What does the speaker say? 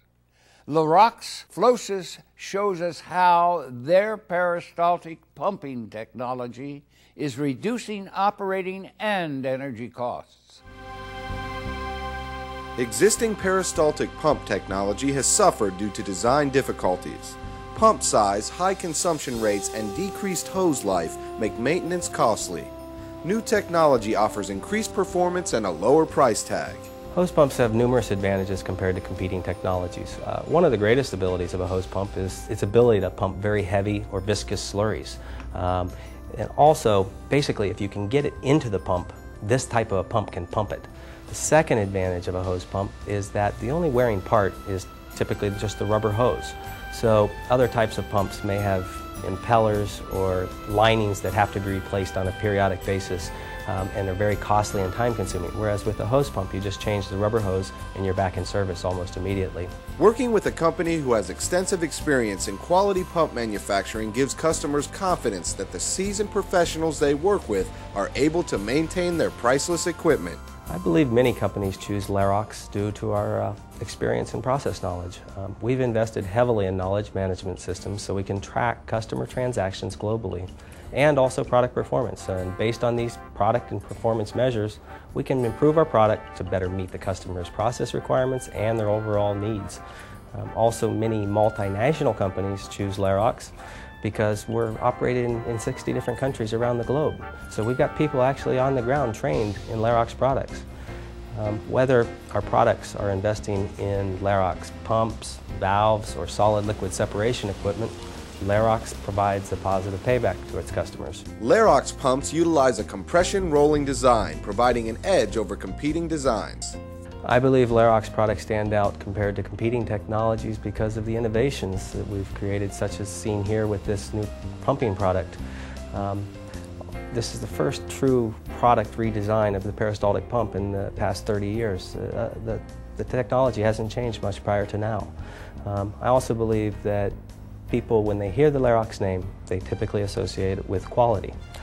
Larox Flowsys shows us how their peristaltic pumping technology is reducing operating and energy costs. Existing peristaltic pump technology has suffered due to design difficulties. Pump size, high consumption rates, and decreased hose life make maintenance costly. New technology offers increased performance and a lower price tag. Hose pumps have numerous advantages compared to competing technologies. Uh, one of the greatest abilities of a hose pump is its ability to pump very heavy or viscous slurries. Um, and also, basically, if you can get it into the pump, this type of a pump can pump it. The second advantage of a hose pump is that the only wearing part is typically just the rubber hose. So other types of pumps may have impellers or linings that have to be replaced on a periodic basis um, and are very costly and time consuming. Whereas with a hose pump, you just change the rubber hose and you're back in service almost immediately. Working with a company who has extensive experience in quality pump manufacturing gives customers confidence that the seasoned professionals they work with are able to maintain their priceless equipment. I believe many companies choose Larox due to our uh, experience and process knowledge. Um, we've invested heavily in knowledge management systems so we can track customer transactions globally and also product performance. And based on these product and performance measures, we can improve our product to better meet the customer's process requirements and their overall needs. Um, also, many multinational companies choose Larox because we're operated in, in 60 different countries around the globe. So we've got people actually on the ground trained in Larox products. Um, whether our products are investing in Larox pumps, valves, or solid liquid separation equipment, Larox provides a positive payback to its customers. Larox pumps utilize a compression rolling design, providing an edge over competing designs. I believe Larox products stand out compared to competing technologies because of the innovations that we've created, such as seen here with this new pumping product. Um, this is the first true product redesign of the peristaltic pump in the past 30 years. Uh, the, the technology hasn't changed much prior to now. Um, I also believe that people, when they hear the Larox name, they typically associate it with quality.